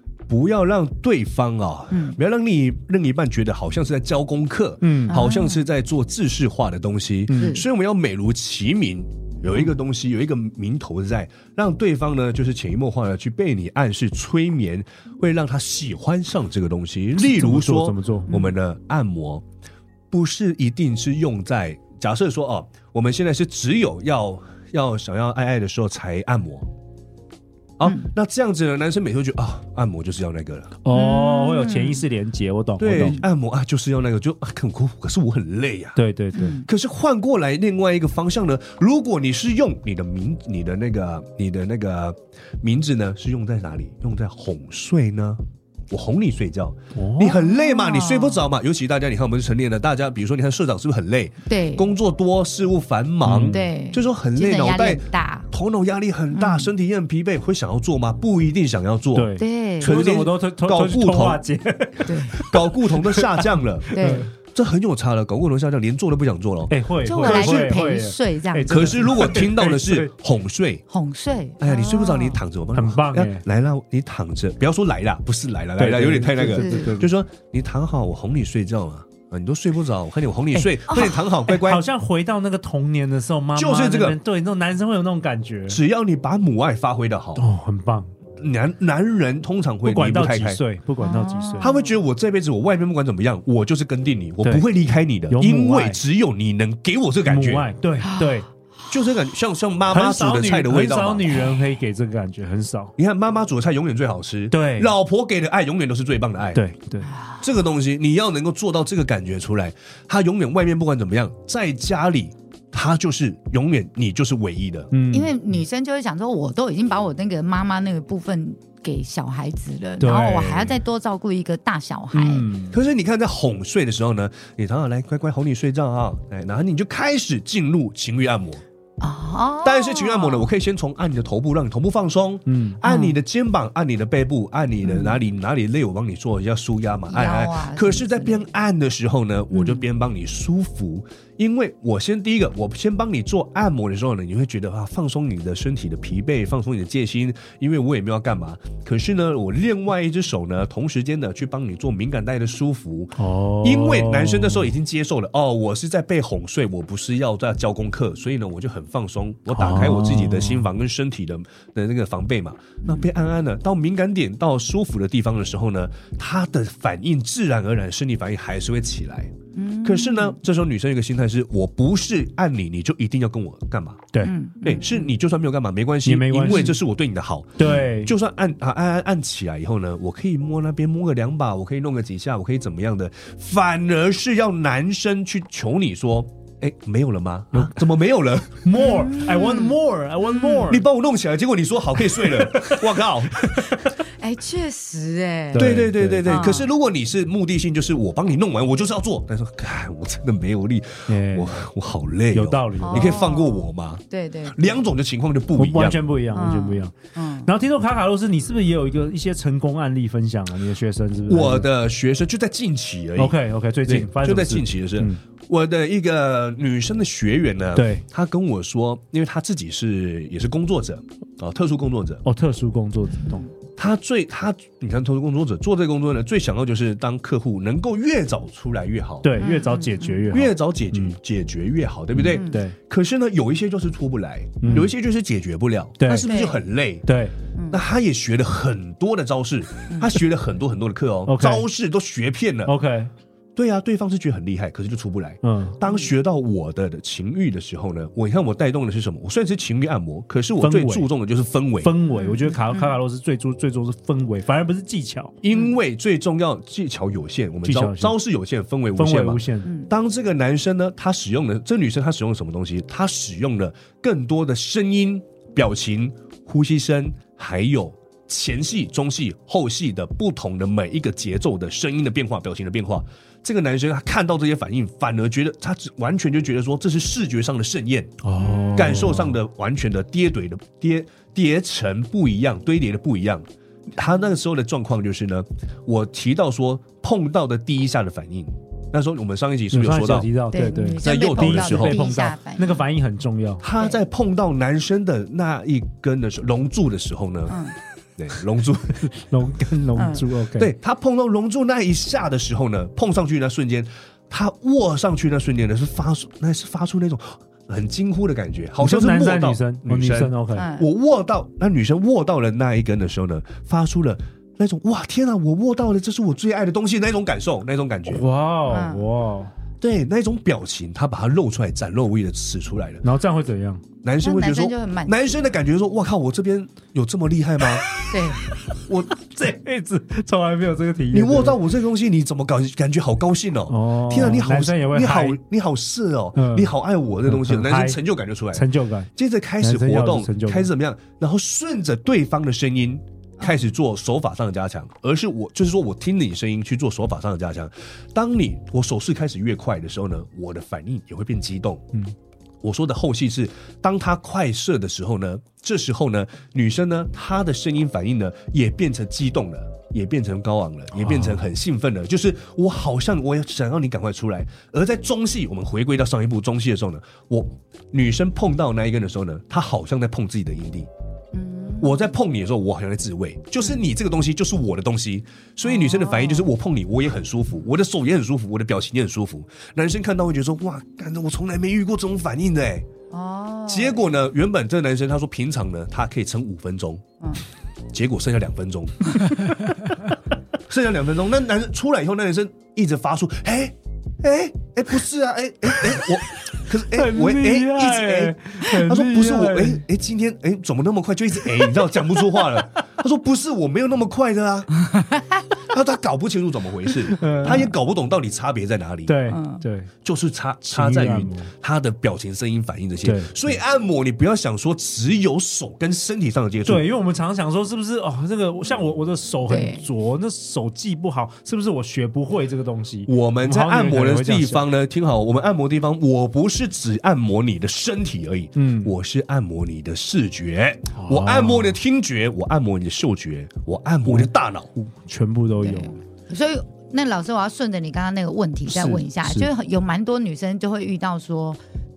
不要让对方啊，嗯不要让你另一半觉得好像是在教功课，嗯好像是在做制式化的东西，嗯所以我们要美如其名。有一个东西，有一个名头在，让对方呢，就是潜移默化的去被你暗示催眠，会让他喜欢上这个东西。例怎如说，么做怎么做嗯我们的按摩不是一定是用在假设说哦，我们现在是只有要要想要爱爱的时候才按摩。啊，嗯那这样子呢，男生每次会觉得啊，按摩就是要那个了，哦，会有潜意识连接，我懂，我对懂，，按摩啊就是要那个，就啊，可可可是我很累啊呀、对对对，嗯可是换过来另外一个方向呢，如果你是用你的名、你的那个、你的那个名字呢，是用在哪里？用在哄睡呢？我哄你睡觉，哦你很累嘛，你睡不着嘛。尤其大家，你看我们是成年人，大家比如说，你看社长是不是很累？对工作多，事务繁忙，嗯对，就说很精累，神脑压力袋很大，头脑压力很大，身体也很疲惫，会想要做吗？不一定想要做。对对纯为什么我都偷偷偷去搞不偷同化解？对睾固酮都下降了， 对，这很有差了。睾固酮下降，连做都不想做了。哎，会，就会我来去会陪会睡这样哎子，可是如果听到 的是哄睡。哄睡。哎呀，你睡不着，你躺着，我帮你很棒哎哎来啦，你躺着，不要说来啦，不是来啦，来对啦，对有点太那对个，对对对就说你躺好，我哄你睡觉嘛。啊，你都睡不着，我看你我哄你睡，快点躺好，乖乖哎好。像回到那个童年的时候，妈妈就是这个那边对，那种男生会有那种感觉，只要你把母爱发挥的好，哦，很棒，男男人通常会不管离不到太几开。岁，不管到几哦岁，他会觉得我这辈子我外面不管怎么样，我就是跟定你，我对不会离开你的有，母因为爱只有你能给我这个感母觉，爱，对对，就这感觉像像妈妈很煮少的女菜的味很少道嘛。女人可以给这个感觉，很少，你看妈妈煮的菜永远最好吃，对老婆给的爱永远都是最棒的爱。，对对，这个东西你要能够做到这个感觉出来，他永远外面不管怎么样，在家里他就是永远你就是唯一的。嗯因为女生就会想说，我都已经把我那个妈妈那个部分给小孩子了，对然后我还要再多照顾一个大小孩，嗯，可是你看，在哄睡的时候呢，你常常来乖乖哄你睡觉啊，哎，然后你就开始进入情欲按摩。哦，但是情绪按摩呢，我可以先从按你的头部，让你头部放松，嗯嗯，按你的肩膀，按你的背部，嗯按你的哪里哪里累，我帮你做一下舒压嘛，按按。腰啊可是，在什么之类边按的时候呢，我就边帮你舒服，因为我先第一个，我先帮你做按摩的时候呢，你会觉得啊，放松你的身体的疲惫，放松你的戒心，因为我也没有要干嘛。可是呢，我另外一只手呢，同时间的去帮你做敏感带的舒服，哦因为男生那时候已经接受了，哦，我是在被哄睡，我不是要在教功课，所以呢，我就很放松，我打开我自己的心房跟身体的的那个防备嘛。那被安安的到敏感点到舒服的地方的时候呢，他的反应自然而然生理反应还是会起来。嗯可是呢，这时候女生有一个心态是：我不是按你，你就一定要跟我干嘛？对嗯，对，是你就算没有干嘛没关系，也没关系因为这是我对你的好。对，就算按啊按按按起来以后呢，我可以摸那边摸个两把，我可以弄个几下，我可以怎么样的，反而是要男生去求你说，哎，没有了吗？啊怎么没有了？ more I want more I want more，你帮我弄起来，结果你说好可以睡了，我靠！哎，确实哎，对对对对对。嗯可是如果你是目的性，就是我帮你弄完，我就是要做，但是看我真的没有力，哎我我好累、有道理，理，哦你可以放过我吗？对对，对两种的情况就不一完样。全不一样，完全不一样。嗯，然后听说卡卡洛斯，你是不是也有一个一些成功案例分享啊？你的学生是不是？我的学生就在近期而已。 OK OK，最对近发生就什么在事近期的是嗯，我的一个女生的学员呢，对，她跟我说，因为她自己是也是工作者啊，特殊工作者，哦，特殊工作者懂她最她你看特殊工作者做这个工作呢，最想要就是当客户能够越早出来越好，，对，嗯越早解决越好。嗯越早解决解决越好，对不对？嗯对可是呢，有一些就是出不来，嗯有一些就是解决不了，对那是不是就很累？对，那她也学了很多的招式，她学了很多很多的课哦， OK 哦招式都学遍了。 OK，对啊，对方是觉得很厉害，可是就出不来。嗯，当学到我的情欲的时候呢，我你看我带动的是什么？我虽然是情欲按摩，可是我最氛围注重的就是氛围，氛围，我觉得嗯卡卡卡洛斯最注最重是氛围，反而不是技巧，因为最重要技巧有限，我们技巧招有限招式有限，氛围无氛围限嘛无。限。嗯当这个男生呢，他使用的这女生她使用了什么东西？她使用了更多的声音、表情、呼吸声，还有前戏、中戏、后戏的不同的每一个节奏的声音的变化、表情的变化。这个男生他看到这些反应，反而觉得他只完全就觉得说这是视觉上的盛宴，哦感受上的完全的跌怼的跌叠成不一样，堆叠的不一样。他那个时候的状况就是呢，我提到说碰到的第一下的反应，那时候我们上一集是不是有嗯上说一集有到提，到，对哦对对女，在生被幼碰童的到时候被第一碰下到反应那个反应很重要。他在碰到男生的那一根的时候，龙柱的时候呢，嗯对 龙柱，龙跟龙珠，OK，对他碰到龙柱那一下的时候呢，碰上去那瞬间，他握上去那瞬间呢，是发出那是发出那种很惊呼的感觉，好你像说是男握生到女生哦女生 OK，嗯，我握到那女生握到了那一根的时候呢，发出了那种哇天啊，我握到了，这是我最爱的东西那种感受，那种感觉，哇哦嗯哇哦，对那种表情，他把它露出来，展露无遗的使出来了。然后这样会怎样？男生会觉那得男生就说很满，足男生的感觉说，哇靠，我这边有这么厉害吗？ 对，我这辈子从来没有这个体验。你握到我这个东西，你怎么感感觉好高兴哦？哦，天啊，你好男生也，会你好嗨，你好色哦，嗯你好爱我这东西，嗯哦很男生嗨成就感就出来了。成就感，接着开始男活生要动有成就，感开始怎么样？然后顺着对方的声音开始做手法上的加强，而是我就是说我听你声音去做手法上的加强。当你我手势开始越快的时候呢，我的反应也会变激动。嗯，我说的后戏是，当他快射的时候呢，这时候呢，女生呢她的声音反应呢也变成激动了。也变成高昂了，也变成很兴奋了。就是我好像我也想要你赶快出来。而在中戏，我们回归到上一部中戏的时候呢，我女生碰到那一根的时候呢，她好像在碰自己的阴蒂。我在碰你的时候，我好像在自慰，就是你这个东西就是我的东西，所以女生的反应就是我碰你，我也很舒服，我的手也很舒服，我的表情也很舒服。男生看到会觉得说，哇，感觉我从来没遇过这种反应的哎。哦，结果呢，原本这个男生他说平常呢，他可以撑五分钟，嗯结果剩下两分钟， 剩下两分钟，那男生出来以后，那男生一直发出，哎哎哎，不是啊，哎哎哎，我可是哎我哎很一厉直哎害，。 很他说厉不是我，害哎、哎、今天哎、怎么那么快就一直哎、你知道讲不出话了。 他说不是我没有那么快的啊，他说他搞不清楚怎么回事，嗯他也搞不懂到底差别在哪里。，对嗯对，就是差差情在欲按于摩他的表情、声音、反应这些对。所以按摩你不要想说只有手跟身体上的接触，对，因为我们常想说，是不是哦？这个像我我的手对很拙，那手技不好，是不是我学不会这个东西？我们在按摩的地方呢，听好，我们按摩的地方，我不是只按摩你的身体而已，嗯哦我是按摩你的视觉，我按摩你的听觉，我按摩你的嗅觉，我按摩你的大脑。全部都有，所以那老师，我要顺着你刚刚那个问题再问一下，是是就是有蛮多女生就会遇到说，